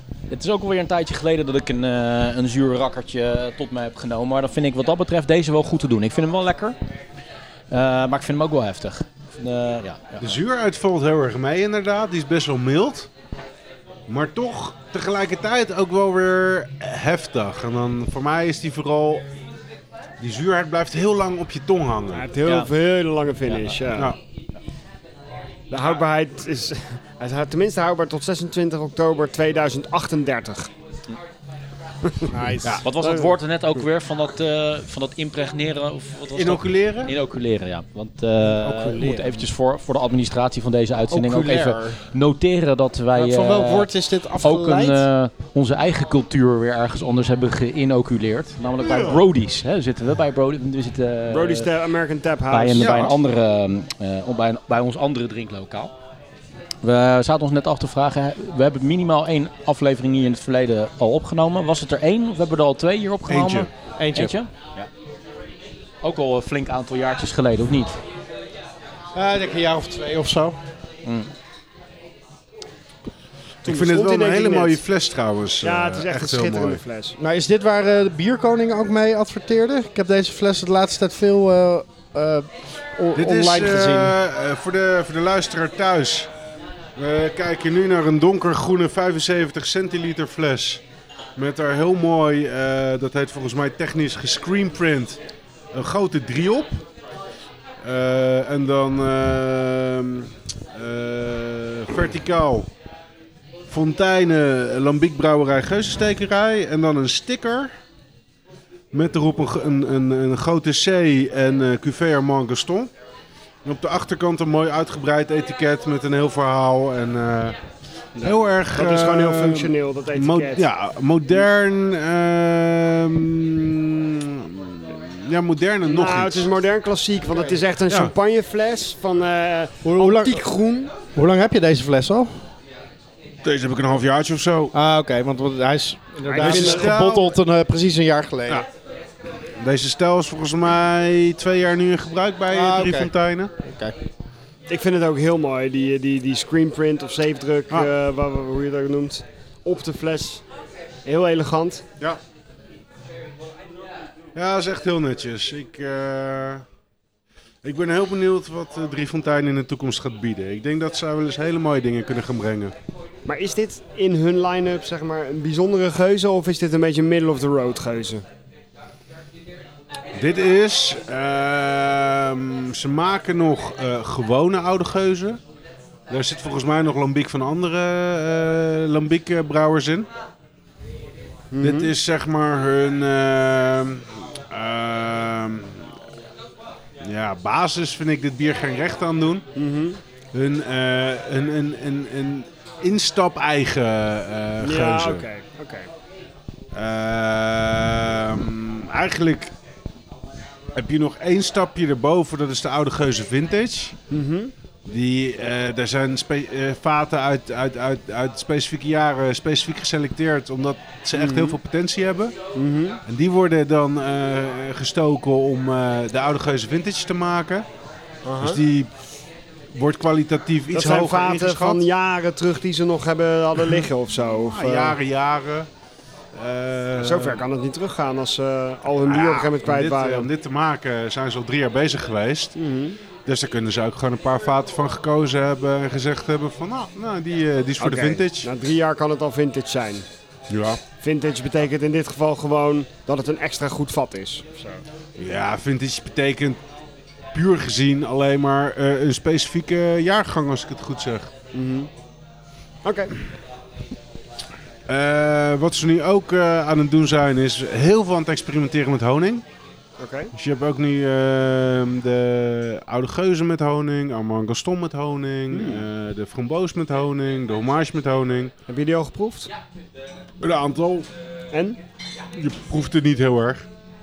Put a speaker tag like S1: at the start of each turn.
S1: het is ook alweer een tijdje geleden dat ik een, eh, een zuur rakkertje eh, tot mij heb genomen. Maar dan vind ik wat dat betreft deze wel goed te doen. Ik vind hem wel lekker. Eh, maar ik vind hem ook wel heftig. Ik vind, eh, ja, ja.
S2: De zuuruit valt heel erg mee, inderdaad. Die is best wel mild. Maar toch tegelijkertijd ook wel weer heftig. En dan voor mij is die vooral... Die zuurheid blijft heel lang op je tong
S3: Hij
S2: hangen.
S3: heeft heel
S1: Ja.
S3: veel hele lange finish. Ja.
S2: Ja.
S3: De houdbaarheid is hij is tenminste houdbaar tot 26 oktober 2038.
S4: Nice.
S1: Wat was dat woord er net ook weer van dat, eh, van dat impregneren? Of wat was dat?
S2: Inoculeren?
S1: Inoculeren, ja. Want eh, we moeten eventjes voor, voor de administratie van deze uitzending ook even
S4: Oculair.
S1: noteren dat wij
S4: Maar van
S1: eh,
S4: welk woord is dit
S1: ook
S4: afgeleid?
S1: een, eh, onze eigen cultuur weer ergens anders hebben geïnoculeerd. Namelijk bij Brody's. Hè. Zitten we bij Brody, we zitten eh,
S3: Brody's Tap- American Tap
S1: bij,
S3: House.
S1: een,
S2: Ja.
S1: bij, een andere, eh, eh, bij, een- bij ons andere drinklokaal. We zaten ons net af te vragen, hè, we hebben minimaal één aflevering hier in het verleden al opgenomen. Was het er één of hebben we er al twee hier opgenomen?
S2: Eentje.
S4: Eentje.
S1: Eentje? Ja. Ook al een flink aantal jaartjes geleden, of niet?
S4: Eh, ik denk een jaar of twee of zo.
S3: toen
S2: Ik vind het
S3: bestond
S2: wel een
S3: in
S2: hele mooie
S3: 1900.
S2: fles trouwens.
S3: Ja,
S2: Eh,
S3: het is echt, een
S2: heel
S3: schitterende
S2: mooi.
S3: fles.
S4: Nou, is dit waar eh, de bierkoning ook mee adverteerde? Ik heb deze fles de laatste tijd veel eh, eh, o-
S2: Dit
S4: online
S2: is eh,
S4: gezien.
S2: eh, voor, de, voor de luisteraar thuis. We kijken nu naar een donkergroene 75 centiliter fles. Met daar heel mooi, eh, dat heet volgens mij technisch gescreenprint, een grote drie op. Eh, en dan ehm, eh, verticaal fonteinen, lambiek brouwerij, geuzenstekerij. En dan een sticker met erop een, g- een, een, een grote C en eh cuvée Armand Gaston. En op de achterkant een mooi uitgebreid etiket met een heel verhaal. En eh, heel erg...
S3: Dat is gewoon heel
S2: eh,
S3: functioneel, dat etiket.
S2: mo- ja, modern... ehm, ja, modern en nog
S3: nou,
S2: iets.
S3: het is modern klassiek, want het is echt een
S2: Ja.
S3: champagnefles van eh
S4: Hoe, hoe lang,
S3: antiek groen.
S4: hoe lang heb je deze fles al?
S2: Deze heb ik een halfjaartje of zo.
S4: Ah, oké, want want hij is inderdaad
S3: Hij is
S4: eh,
S2: wel-
S4: gebotteld een, eh, precies een jaar geleden.
S2: Ja. Deze stijl is volgens mij twee jaar nu in gebruik bij eh,
S4: Ah, oké.
S2: Drie Fonteinen.
S3: Ik vind het ook heel mooi, die, die, die screenprint of zeefdruk,
S2: Ah.
S3: eh, wa- wa- hoe je dat ook noemt, op de fles. Heel elegant.
S2: Ja. Ja, dat is echt heel netjes. Ik, eh, ik ben heel benieuwd wat eh, Drie Fonteinen in de toekomst gaat bieden. Ik denk dat zij wel eens hele mooie dingen kunnen gaan brengen.
S3: Maar is dit in hun line-up zeg maar, een bijzondere geuze of is dit een beetje een middle-of-the-road geuze?
S2: Dit is. ehm, ze maken nog eh, gewone oude geuzen. Daar zit volgens mij nog lambiek van andere eh lambiek eh, brouwers in.
S3: Mhm.
S2: Dit is zeg maar hun. ehm, ehm, ja, basis vind ik dit bier geen recht aan doen.
S3: Mhm.
S2: Hun, eh een, een, een, een instap-eigen eh geuzen.
S3: Ja, oké. oké.
S2: Ehm, eigenlijk heb je nog één stapje erboven, dat is de oude geuze vintage.
S3: Mhm.
S2: Die, eh, daar zijn spe- eh, vaten uit, uit, uit, uit specifieke jaren specifiek geselecteerd, omdat ze echt
S3: Mhm.
S2: heel veel potentie hebben. En die worden dan eh, gestoken om eh, de oude geuze vintage te maken. Dus die wordt kwalitatief
S3: Dat
S2: iets
S3: zijn
S2: hoger
S3: vaten
S2: ingeschat.
S3: van jaren terug die ze nog hebben hadden liggen of zo. Of,
S2: Ja,
S3: eh,
S2: Ah, jaren, jaren. Eh,
S3: Zover kan het niet teruggaan als ze al hun bier
S2: Nou
S3: op
S2: ja,
S3: een gegeven moment
S2: om
S3: kwijt
S2: dit, eh,
S3: waren. Mhm.
S2: Om dit te maken zijn ze al drie jaar bezig geweest. Dus daar kunnen ze ook gewoon een paar vaten van gekozen hebben. En gezegd hebben van, nou, nou die, eh, die is voor
S3: Oké,
S2: de vintage.
S3: Na drie jaar kan het al vintage zijn.
S2: Ja.
S3: Vintage betekent in dit geval gewoon dat het een extra goed vat is. of zo.
S2: ja, vintage betekent puur gezien alleen maar eh, een specifieke jaargang, als ik het goed zeg.
S3: Oké.
S2: Eh, wat ze nu ook eh, aan het doen zijn, is heel veel aan het experimenteren met honing.
S3: Oké.
S2: Dus je hebt ook nu ehm, de Oude Geuze met honing, Armand Gaston met honing,
S3: Hmm.
S2: eh, de Framboos met honing, de Hommage met honing.
S3: Heb je die al geproefd?
S2: Een aantal.
S3: En?
S2: Je proeft het niet heel erg.